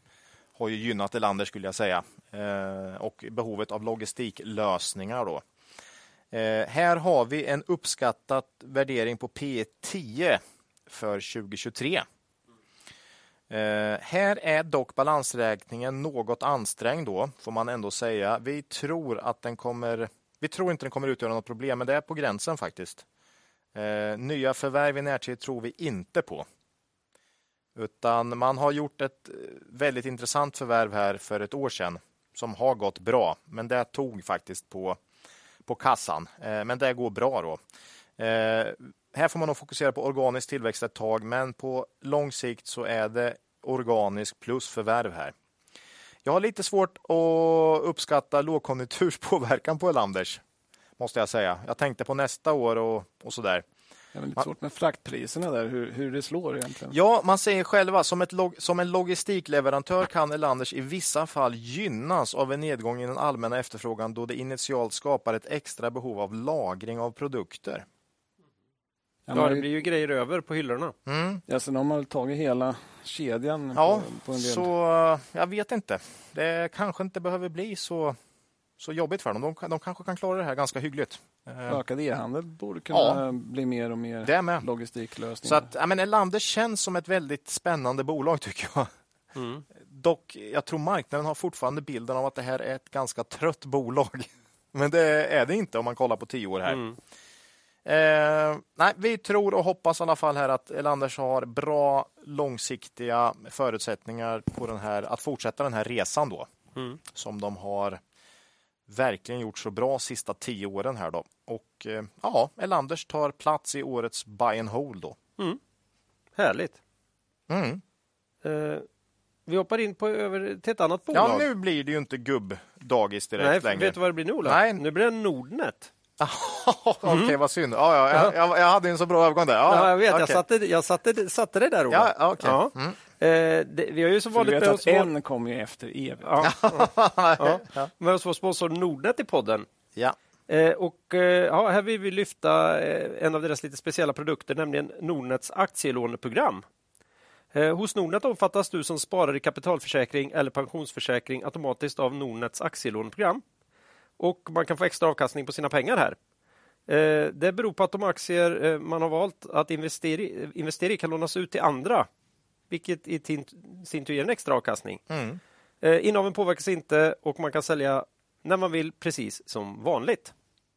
har ju gynnat Elander skulle jag säga. Eh, och behovet av logistiklösningar då. Eh, här har vi en uppskattad värdering på P 10 för 2023. Eh, här är dock balansräkningen något ansträngd då, får man ändå säga. Vi tror att den kommer vi tror inte den kommer utgöra något problem, men det är på gränsen faktiskt. Eh, nya förvärv i närtid tror vi inte på. Utan man har gjort ett eh, väldigt intressant förvärv här för ett år sedan som har gått bra, men det tog faktiskt på, på kassan. Eh, men det går bra då. Eh, här får man nog fokusera på organisk tillväxt ett tag, men på lång sikt så är det organisk plus förvärv här. Jag har lite svårt att uppskatta lågkonjunkturs påverkan på Elanders. Måste jag säga. Jag tänkte på nästa år och, och sådär. Det är väl lite svårt med fraktpriserna där, hur, hur det slår egentligen. Ja, man säger själva som, ett log- som en logistikleverantör kan Elanders i vissa fall gynnas av en nedgång i den allmänna efterfrågan då det initialt skapar ett extra behov av lagring av produkter. Ja, Ja, man, det blir ju grejer över på hyllorna. Mm. ja, sen har man väl tagit hela kedjan Ja, på, på en del. så jag vet inte. Det kanske inte behöver bli så, så jobbigt för dem. De, kan- de kanske kan klara det här ganska hyggligt. Eh, Ökad e-handel borde kunna Ja. bli mer och mer Det med. logistiklösningar. Så att, ja, men Elander känns som ett väldigt spännande bolag tycker jag. Mm. Dock, jag tror marknaden har fortfarande bilden av att det här är ett ganska trött bolag. Men det är det inte om man kollar på tio år Mm. här. Eh, nej, vi tror och hoppas i alla fall här att Elanders har bra långsiktiga förutsättningar på den här, att fortsätta den här resan då. Mm. Som de har verkligen gjort så bra sista tio åren här då. Och eh, ja, Elanders tar plats i årets buy and hold då. Härligt. Mm. Eh, vi hoppar in på, över till ett annat bolag. Ja, nu blir det ju inte gubbdagis direkt Nej, längre. vet du vad det blir nu Ola? Nej. Nu blir det Nordnet. Okej, vad synd. Ja, Mhm. ja, jag, jag, jag hade ju en så bra övergång där. Ja, Ja, jag vet, jag, okej. satte, jag satte, satte det där Ola. Ja, okej. Mm. Ja. Eh, det, vi har ju som För du vanligt vet med att oss, vår, en kommer ju efter e. ja, ja, med oss vår sponsor Nordnet i podden. Ja. Eh, och, eh, ja, här vill vi lyfta eh, en av deras lite speciella produkter, nämligen Nordnets aktielåneprogram. Eh, hos Nordnet omfattas du som sparar i kapitalförsäkring eller pensionsförsäkring automatiskt av Nordnets aktielåneprogram. Och man kan få extra avkastning på sina pengar här. Eh, det beror på att de aktier eh, man har valt att investera i, investera i kan lånas ut till andra, vilket i tin- sin tur ger en extra avkastning. Mm. Eh, innehaven påverkas inte och man kan sälja när man vill, precis som vanligt.